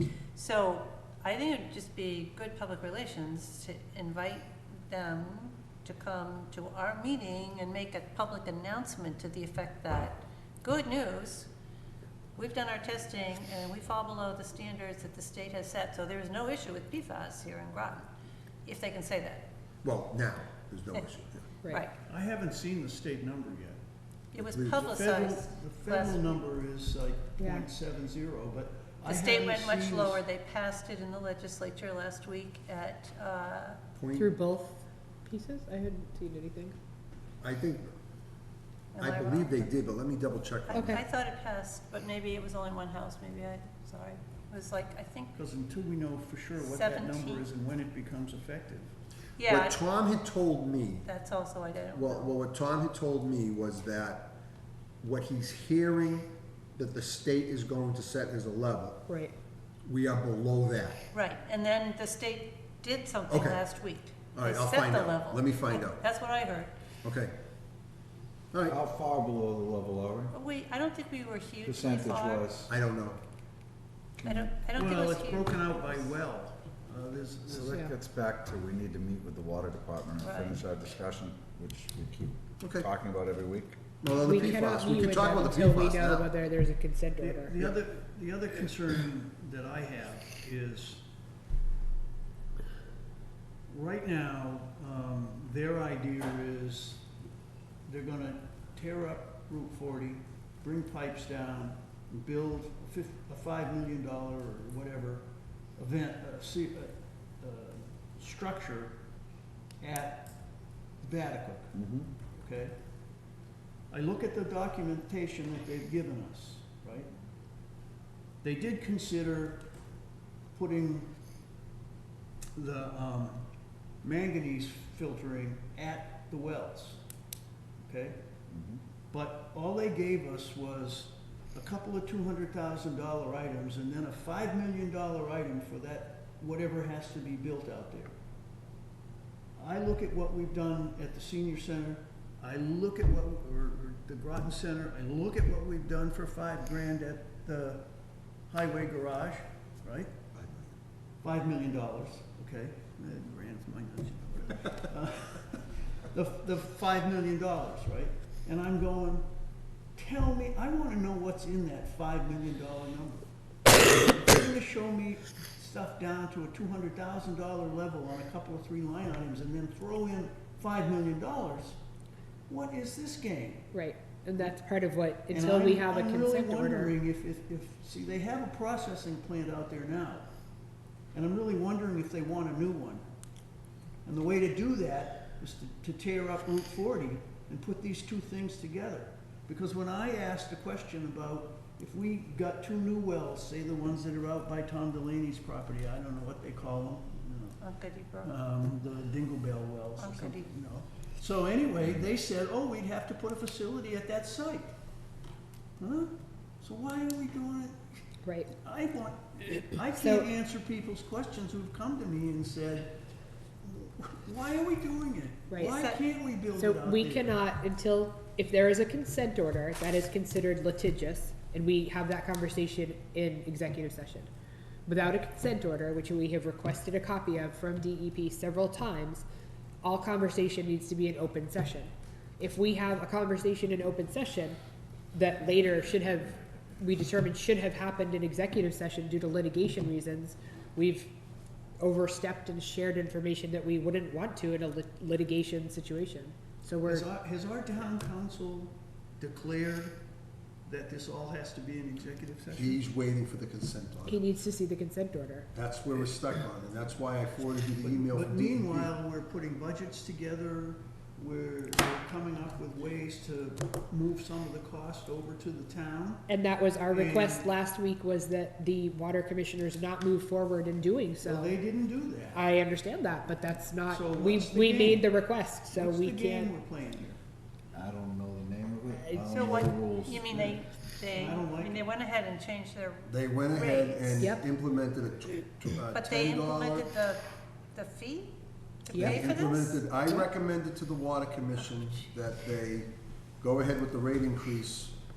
So I think it'd just be good public relations to invite them to come to our meeting and make a public announcement to the effect that, good news, we've done our testing and we fall below the standards that the state has set, so there is no issue with PFAS here in Groton, if they can say that. Well, now, there's Eh. no issue. Right. I haven't seen the state number yet. It was The The federal- publicized. The last- federal number is uh, like Yeah. point seven zero, but I The haven't state went much seen the- lower. They passed it in the legislature last week at, uh, Point, Through both pieces? I hadn't seen anything. I think, am I I wrong? believe they did, but let me double check. I, Okay. I thought it passed, but maybe it was only one house, maybe I, sorry. It was like, I think, Because until we know for sure what that number is and when it becomes effective. yeah, What Tom had told me, that's also, I don't well, well, what Tom had told me was that what he's hearing that the state is going to set as a level, Right. we are below that. Right, and then the state did something Okay. last week. All right, They I'll set find the out. level. Let me find Yeah, out. That's what I heard. Okay. All right, How far below the level are we? But we, I don't think we were hugely Percentage far. wise? I don't know. I don't, I don't think it Well, was it's huge. broken out by well. Uh, There's, So there's- Yeah. that gets back to, we need to meet with the water department and Right. finish our discussion, which we keep Okay. talking about every week. Well, the We cannot PFAS, we meet could with talk them about the until we PFAS know now. whether there's a consent the order. the other, the other concern that I have is, right now, um, their idea is they're gonna tear up Route forty, bring pipes down, and build a fif- a five million dollar or whatever event, uh, se- uh, uh, structure at Vatican. Mm-hmm. okay? I look at the documentation that they've given us, right? They did consider putting the um, manganese filtering at the wells, okay? Mm-hmm. But all they gave us was a couple of two hundred thousand dollar items and then a five million dollar item for that, whatever has to be built out there. I look at what we've done at the senior center, I look at what, or, or the Groton Center, I look at what we've done for five grand at the highway garage, right? Five million dollars, okay, Uh, grand's my nuts, you know, whatever. Uh, The, the five million dollars, right? And I'm going, tell me, I wanna know what's in that five million dollar number. You're gonna show me stuff down to a two hundred thousand dollar level on a couple of three line items and then throw in five million dollars? What is this game? Right, and that's part of what, And until we I'm- have a consent I'm really order. wondering if, if, if, see, they have a processing plant out there now, and I'm really wondering if they want a new one. And the way to do that is to, to tear up Route forty and put these two things together. Because when I asked the question about if we got two new wells, say the ones that are out by Tom Delaney's property, I don't know what they call them, you know, Uncle Dee Brook. um, the Dingle Bell wells or Okay. something, you know. So anyway, they said, oh, we'd have to put a facility at that site. Huh? So why are we doing it? Right, I want, I So- can't answer people's questions who've come to me and said, why are we doing it? Right. Why So- can't we build it so out we there?" cannot, until, if there is a consent order that is considered litigious, and we have that conversation in executive session. Without a consent order, which we have requested a copy of from DEP several times, all conversation needs to be in open session. If we have a conversation in open session that later should have, we determined should have happened in executive session due to litigation reasons, we've overstepped and shared information that we wouldn't want to in a lit- litigation situation. So we're, Has our, has our town council declared that this all has to be an executive session? He's waiting for the consent order. he needs to see the consent order. That's where we're stuck on, and that's why I forwarded you the But- email But from E DEP. meanwhile, we're putting budgets together, we're we're coming up with ways to move some of the cost over to the town. And that was our request And- last week was that the water commissioners not move forward in doing Well, so. they didn't do that. I understand that, but that's not, So we, what's the we game? made the request, so What's we the game can't. we're playing here? I don't know the name of it. I don't So know what, the rules. you mean they, they, I don't I like mean, it. they went ahead and changed their, They went ahead and Yep. implemented a tw- tw- uh, but they ten dollar. implemented the, the fee to Yeah. pay for this? I recommended to the water commission that they go ahead with the rate increase